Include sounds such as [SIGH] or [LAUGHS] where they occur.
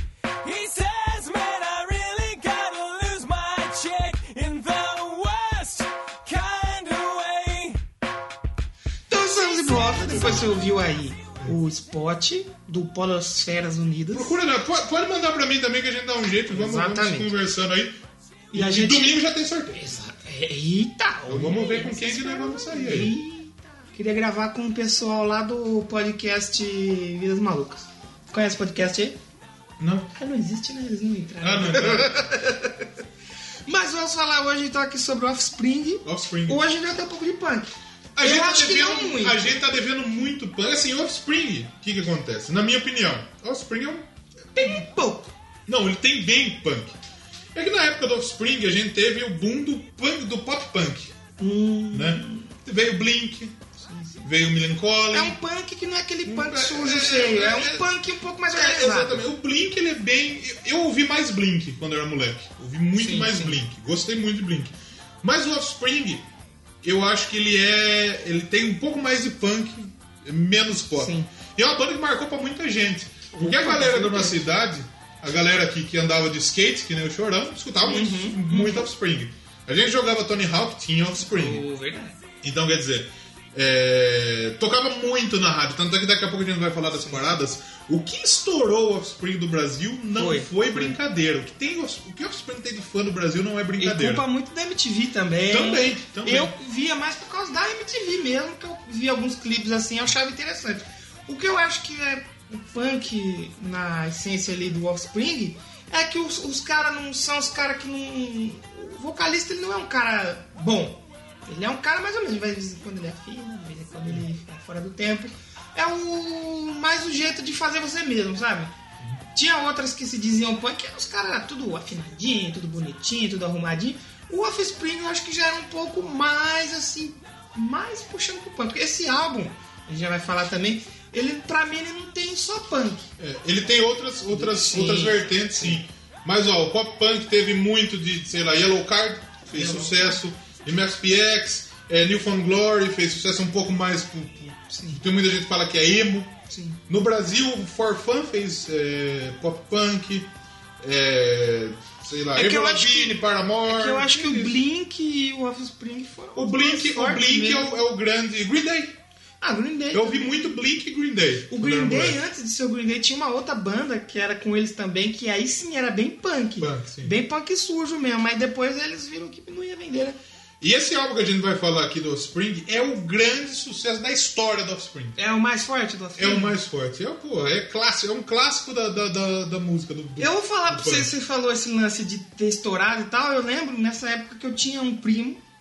He says, man, I really gotta lose my chick in the worst kind of way. Então estamos de volta, depois você ouviu aí o spot do Podosferas Unidas. Procura, né? pode pode mandar pra mim também que a gente dá um jeito. Vamos, vamos Exatamente. conversando aí. E a gente. domingo já tem sorteio. Exato. Eita! Então vamos ver com quem que nós vamos sair aí. Queria gravar com o pessoal lá do podcast Vidas Malucas. Conhece o podcast aí? Não? Ah, não existe, né? Eles não entraram. Ah, não. não. [LAUGHS] Mas vamos falar hoje então aqui sobre Offspring. Offspring. Hoje não é até um pouco de punk. A Eu gente, tá acho que devendo, não muito. a gente tá devendo muito pano. Assim, Offspring, o que que acontece? Na minha opinião, Offspring é um... tem pouco. Não, ele tem bem punk. É que na época do Offspring a gente teve o boom do punk, do pop punk. Né? Veio Blink, veio Millencolin. É um punk que não é aquele punk é- sujo é- feio, é, é- um punk um pouco mais É, organizado. exatamente. O Blink, ele é bem. eu- Eu ouvi mais Blink quando eu era moleque. Ouvi muito mais Blink. Gostei muito de Blink. Mas o Offspring, eu acho que ele é. Ele tem um pouco mais de punk, menos pop. E é uma banda que marcou pra muita gente. Porque a galera da nossa idade, a galera aqui que andava de skate, que nem o Chorão, escutava muito, Uhum, muito Offspring. A gente jogava Tony Hawk, tinha Offspring. Então, quer dizer, é, tocava muito na rádio. Tanto é que daqui a pouco a gente vai falar das paradas. O que estourou o Offspring do Brasil não foi, brincadeira. O que, tem, off- o que o Offspring tem de fã do Brasil não é E brincadeira. culpa muito da MTV também. Também, também. Eu via mais por causa da MTV mesmo, que eu via alguns clipes assim, eu achava interessante. O que eu acho que é o punk na essência ali do Offspring é que os, os caras não são os caras que não. O vocalista ele não é um cara bom. Ele é um cara mais ou menos, de vez em quando ele afina, de vez em quando ele fica fora do tempo. É o mais o jeito de fazer você mesmo, sabe? Tinha outras que se diziam punk, que os caras eram tudo afinadinho, tudo bonitinho, tudo arrumadinho. O Offspring eu acho que já era um pouco mais assim, mais puxando pro punk. Porque Esse álbum, a gente já vai falar também, ele pra mim ele não tem só punk. É, ele tem outras, outras, Sim. outras vertentes, sim. Mas ó, o pop punk teve muito de, sei lá, Yellow Card, fez Yellow. sucesso, MXPX, é, New Found Glory, fez sucesso um pouco mais. pro- pro- Tem muita gente que fala que é emo. Sim. No Brasil, o For Fun fez é, pop punk, é, sei lá, É que Avril eu acho que- Lavigne, Paramore. É que eu acho que o Blink e o Offspring foram. O os Blink, mais o fortes Blink é mesmo. o, é o grande. Green Day. Ah, Green Day. Eu é. ouvi muito Blink e Green Day. O Green Day, antes de ser o Green Day, tinha uma outra banda que era com eles também, que aí sim era bem punk. Punk, sim. Bem punk sujo mesmo, mas depois eles viram que não ia vender, né? E esse álbum que a gente vai falar aqui do Offspring é o grande sucesso da história do Offspring. É o mais forte do É Offspring? o mais forte. É, pô, é, clássico, é um clássico da, da, da, da música. Do, do- Eu vou falar do pra você, punk. você falou esse lance de ter estourado e tal. Eu lembro nessa época que eu tinha um primo